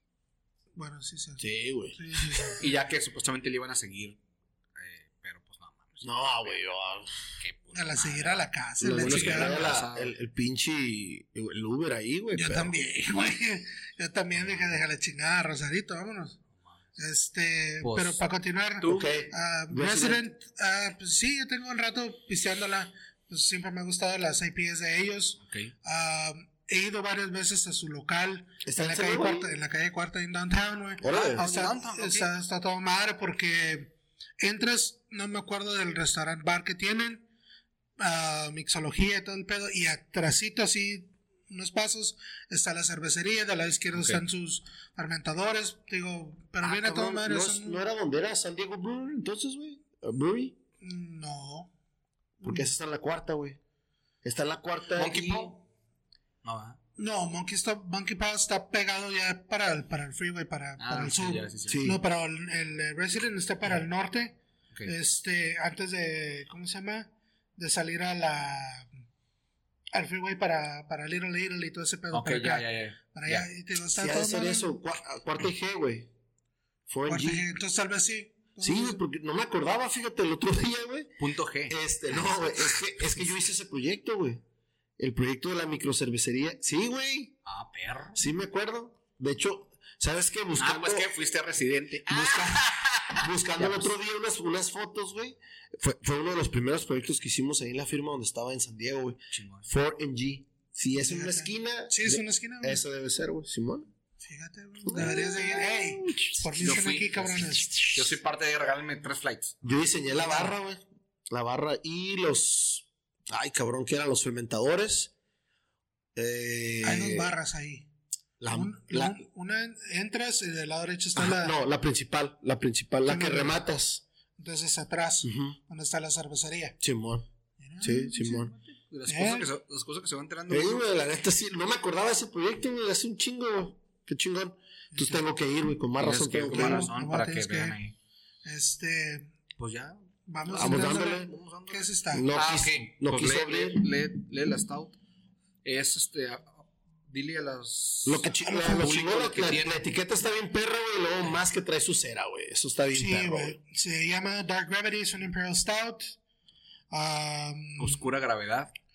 Bueno, sí, sí. sí. Sí, güey. sí, sí. Y ya que supuestamente le iban a seguir. eh, pero pues no, pues mames. No, güey, yo... qué puta A la madre. seguir a la casa. Lo la bueno es que chingada. traía la- embarazada. el, el pinche el Uber ahí, güey. Yo pero- también, güey. Yo también dije, deja la chingada, Rosarito, vámonos. Este, Pues, pero para continuar, tú. Ok. ah, Resident. Resident, ah, pues sí, yo tengo un rato pisteándola. Pues siempre me han gustado las IPs de ellos. Ok. Ah, he ido varias veces a su local ¿Está en la, en calle serio, güey? cuarta, en la calle cuarta en downtown, güey. Órale. O sea, Downtown, ok. está, está todo madre porque entras, no me acuerdo del restaurant bar que tienen, ah, mixología y todo el pedo, y atrasito así, unos pasos, está la cervecería, de la izquierda Ok. están sus fermentadores, digo, pero Ah, viene todo cabrón, madre. ¿No, son- no era donde era San Diego Brewery entonces, güey? Uh, ¿Brewery? no. Porque esa está en la cuarta, güey. Está en la cuarta. Monkey y- Paw. No, ¿verdad? No, Monkey, Stop, Monkey Paw está pegado ya para el, para el freeway, para, para Ah, el sí, sur. ya, sí, sí. Sí. No, pero el, el, eh, Resident está para el norte. Ok. Este, antes de, ¿cómo se llama? De salir a la, al freeway para, para Little Little y todo ese pedo Ok, para ya, acá. ya, ya. Para ya. allá, y te digo, está Sí, ha todo de ser mal. eso. cua- Cuarta y G, güey. Fue en Aparte que, G. Entonces tal vez sí. Sí, güey, porque no me acordaba, fíjate, el otro día, güey. Punto G. Este, no, güey, es que, es que yo hice ese proyecto, güey. El proyecto de la microcervecería. Sí, güey, Ah, perro. sí me acuerdo. De hecho, ¿sabes qué? Buscando, Ah, pues que fuiste residente. Ah, busca- buscando Ya, pues. el otro día unas, unas fotos, güey. Fue, fue uno de los primeros proyectos que hicimos ahí en la firma donde estaba en San Diego, güey. Chingón. 4NG. Si es en una Fíjate. esquina. Sí, es de- una esquina, güey. Esa debe ser, güey. Simón. Fíjate, güey. Deberías de ir. ¡Ey! Por mí Yo están fui. aquí, cabrones. Yo soy parte de regálenme tres flights. Yo diseñé la barra, güey. La barra y los. Ay, cabrón, que eran los fermentadores. Eh, Hay dos barras ahí. La, Un- la- un- una en- entras y del lado derecho está Ajá, la. no, la principal. La principal, la Sí, que no, no. rematas. Entonces atrás, Ujú. donde está la cervecería. Simón. Mira, Ah, Sí, Simón. Las, ¿Eh? cosas que se, las cosas que se van enterando. Ey, güey, la neta sí. No me acordaba de ese proyecto, güey. Hace un chingo, güey. Qué chingón. Entonces tengo que ir, güey. Con más Tienes razón que tengo que tomar ir. claro, razón no, para que tienes que- vean ahí. Este, Pues ya. vamos, Vamos entrando. dándole. Vamos dando. ¿Qué es esta? No, ah, quis- ok. no pues quiso lee, abrir. Lee, lee- lee la stout. Es este. a- a- dile a las. Lo que chi- a lo, los lo públicos chingón, lo la, que la- tiene. la etiqueta está bien perra, güey. y Luego más que trae su cera, güey. Eso está bien Sí, perro, güey. güey. Se llama Dark Gravity, es un Imperial Stout. Am, Oscura gravedad.